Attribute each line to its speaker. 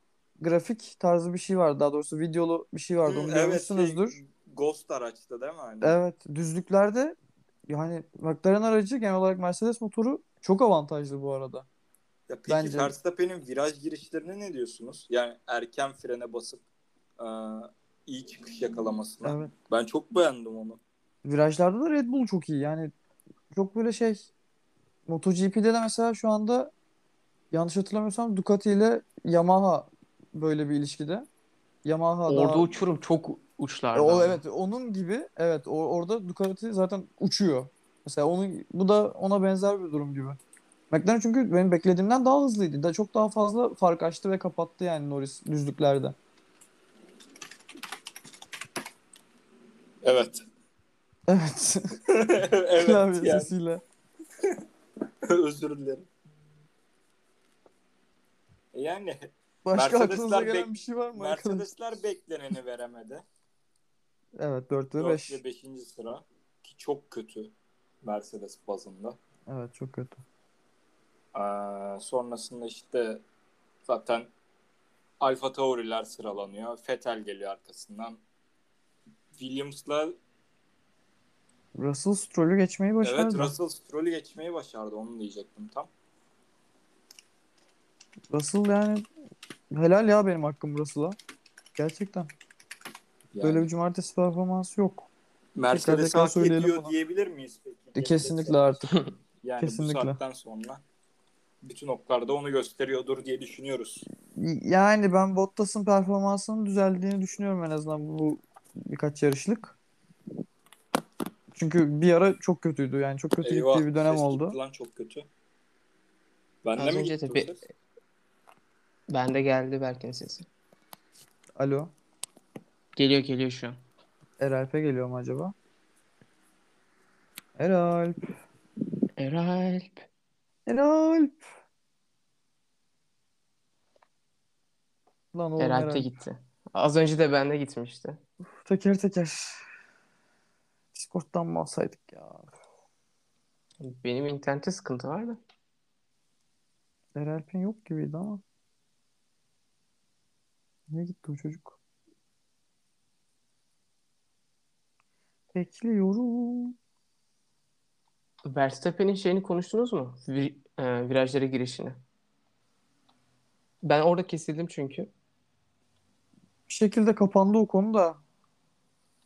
Speaker 1: grafik tarzı bir şey vardı. Daha doğrusu videolu bir şey vardı. Onu
Speaker 2: Hı,
Speaker 1: görmüşsünüzdür.
Speaker 2: şey, Ghost araçta değil mi? Hani?
Speaker 1: Evet. Düzlüklerde yani McLaren aracı genel olarak Mercedes motoru çok avantajlı bu arada.
Speaker 2: Ya peki
Speaker 1: Bence-
Speaker 2: Verstappen'in viraj girişlerine ne diyorsunuz? Yani erken frene basıp e, iyi çıkış yakalamasına.
Speaker 1: Evet.
Speaker 2: Ben çok beğendim onu.
Speaker 1: Virajlarda da Red Bull çok iyi. Yani çok böyle şey MotoGP'de de mesela şu anda yanlış hatırlamıyorsam Ducati ile Yamaha böyle bir ilişkide. Yamaha daha-
Speaker 3: Orada uçurum çok uçlarda.
Speaker 1: E, o
Speaker 3: ama.
Speaker 1: evet onun gibi evet o, orada Ducati zaten uçuyor. Mesela onun bu da ona benzer bir durum gibi. McLaren çünkü benim beklediğimden daha hızlıydı. Da çok daha fazla fark açtı ve kapattı yani Norris düzlüklerde.
Speaker 2: Evet.
Speaker 1: Evet.
Speaker 2: evet
Speaker 1: Klavye
Speaker 2: yani.
Speaker 1: sesiyle.
Speaker 2: Özür dilerim. Yani
Speaker 1: Başka
Speaker 2: Mercedesler
Speaker 1: aklınıza
Speaker 2: bek-
Speaker 1: gelen bir şey var mı? arkadaş?
Speaker 2: Mercedesler bekleneni veremedi.
Speaker 1: Evet 4 ve
Speaker 2: 4
Speaker 1: 5.
Speaker 2: ve 5. sıra ki çok kötü Mercedes bazında.
Speaker 1: Evet çok kötü.
Speaker 2: Ee, sonrasında işte zaten Alfa Tauri'ler sıralanıyor. Vettel geliyor arkasından. Williams'la
Speaker 1: Russell Stroll'ü geçmeyi
Speaker 2: evet
Speaker 1: başardı.
Speaker 2: Russell Stroll'ü geçmeyi başardı. Onu diyecektim tam.
Speaker 1: Russell yani helal ya benim hakkım Russell'a. Gerçekten.
Speaker 2: Yani
Speaker 1: Böyle bir cumartesi performansı yok.
Speaker 2: Mercedes
Speaker 1: tekrar
Speaker 2: hak
Speaker 1: söyleyelim
Speaker 2: ediyor
Speaker 1: bunu.
Speaker 2: diyebilir miyiz peki?
Speaker 1: Kesinlikle artık.
Speaker 2: Yani
Speaker 1: kesinlikle.
Speaker 2: bu saatten sonra bütün oklarda onu gösteriyordur diye düşünüyoruz.
Speaker 1: Yani ben Bottas'ın performansının düzeldiğini düşünüyorum en azından bu, bu birkaç yarışlık. Çünkü bir ara çok kötüydü yani çok kötü
Speaker 2: Eyvah,
Speaker 1: gittiği bir dönem
Speaker 2: ses
Speaker 1: oldu.
Speaker 2: gitti lan çok kötü. Ben
Speaker 3: Az
Speaker 2: de mi
Speaker 3: önce
Speaker 2: gitti
Speaker 3: de
Speaker 2: bu
Speaker 3: bir-
Speaker 2: ses?
Speaker 3: Bende geldi Berk'in sesi.
Speaker 1: Alo.
Speaker 3: Geliyor geliyor şu an.
Speaker 1: Eralp'e geliyor mu acaba? Eralp.
Speaker 3: Eralp.
Speaker 1: Eralp. Lan oğlum
Speaker 3: Eralp de
Speaker 1: Eralp.
Speaker 3: gitti. Az önce de bende gitmişti.
Speaker 1: Teker teker. Discord'dan mı alsaydık ya?
Speaker 3: Benim internette sıkıntı var da.
Speaker 1: Eralp'in yok gibiydi ama. Niye gitti o çocuk? Bekliyorum.
Speaker 3: Verstappen'in şeyini konuştunuz mu? Vir- e, virajlara girişini. Ben orada kesildim çünkü.
Speaker 1: Bir şekilde kapandı o konu da.